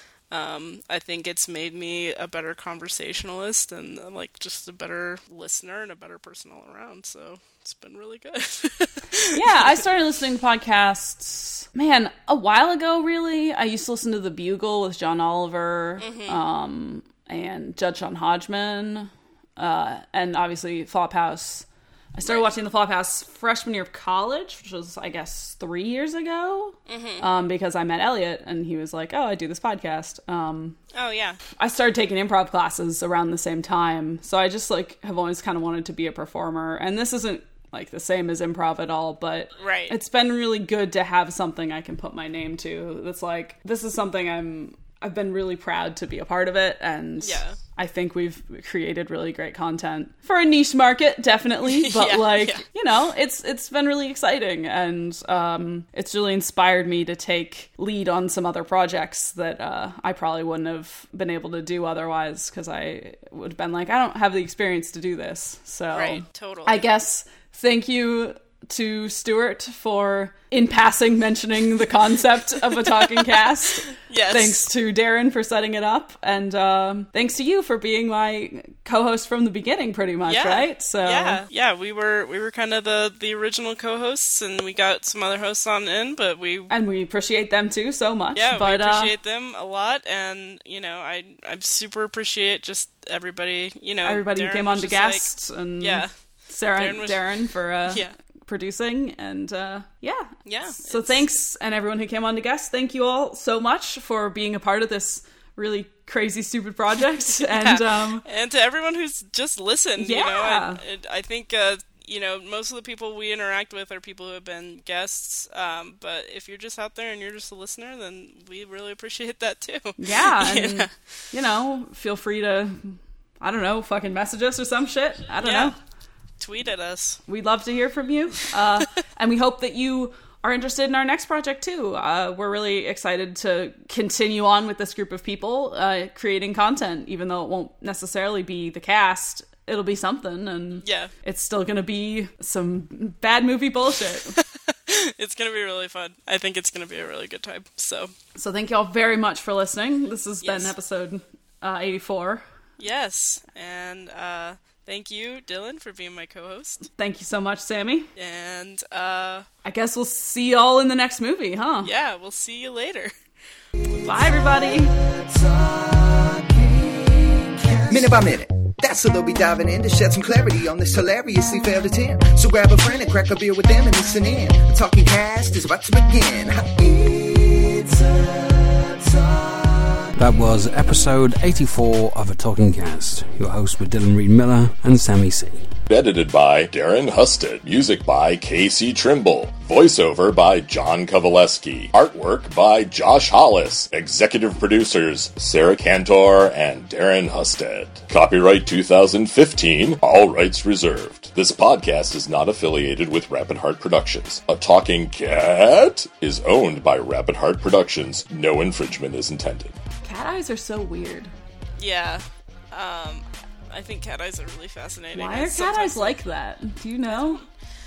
um, I think it's made me a better conversationalist and uh, like just a better listener and a better person all around. So it's been really good. yeah, I started listening to podcasts, man, a while ago, really. I used to listen to The Bugle with John Oliver Mm-hmm. um, and Judge John Hodgman, uh, and obviously Flophouse. I started watching The Flophouse freshman year of college, which was, I guess, three years ago, Mm-hmm. um, because I met Elliot and he was like, "Oh, I do this podcast." Um, Oh yeah. I started taking improv classes around the same time, so I just like have always kind of wanted to be a performer, and this isn't like the same as improv at all, but Right. it's been really good to have something I can put my name to. That's like this is something I'm. I've been really proud to be a part of it, and Yeah. I think we've created really great content for a niche market, definitely. But Yeah, like, yeah. you know, it's it's been really exciting, and um, it's really inspired me to take lead on some other projects that uh, I probably wouldn't have been able to do otherwise because I would have been like, I don't have the experience to do this. So, Right, totally. I guess thank you. To Stuart for in passing mentioning the concept of a talking cast. Yes. Thanks to Darren for setting it up, and um, thanks to you for being my co-host from the beginning, pretty much, right? So yeah, yeah, we were we were kind of the the original co-hosts, and we got some other hosts on in, but we and we appreciate them too so much. yeah but uh, we appreciate them a lot, and you know I I super appreciate just everybody you know uh, everybody who Darren came was on to just like- guest and yeah, Sarah Darren and was- Darren for uh, Yeah. producing and uh, yeah Yeah, So it's- thanks and everyone who came on to guest. Thank you all so much for being a part of this really crazy stupid project and um, and to everyone who's just listened, you know, Yeah. I, it- I think uh, you know most of the people we interact with are people who have been guests. Um, but if you're just out there and you're just a listener, then we really appreciate that too. Yeah, You and know? you know, feel free to I don't know, fucking message us or some shit. I don't Yeah. know. tweet at us. We'd love to hear from you, uh, and we hope that you are interested in our next project too. Uh, we're really excited to continue on with this group of people uh, creating content, even though it won't necessarily be the cast. It'll be something, and Yeah. it's still gonna be some bad movie bullshit. It's going to be really fun. I think it's going to be a really good time. So, so thank you all very much for listening. This has Yes. been episode uh, eighty-four. yes. And uh, thank you, Dylan, for being my co host. Thank you so much, Sammy. And uh, I guess we'll see y'all in the next movie, huh? yeah, we'll see you later. Bye, everybody. Minute by minute. That's what they'll be diving in to shed some clarity on this hilariously failed attempt. So grab a friend and crack a beer with them and listen in. The talking cast is about to begin. It's That was episode 84 of A Talking Cast. Your hosts were Dylan Reed Miller and Sammy C. Edited by Darren Husted. Music by Casey Trimble. Voiceover by John Kovaleski. Artwork by Josh Hollis. Executive producers Sarah Cantor and Darren Husted. Copyright 2015. All rights reserved. This podcast is not affiliated with Rapid Heart Productions. A Talking Cat is owned by Rapid Heart Productions. No infringement is intended. Cat eyes are so weird. Yeah. Um, I think cat eyes are really fascinating. Why I are cat sometimes- eyes like that? Do you know?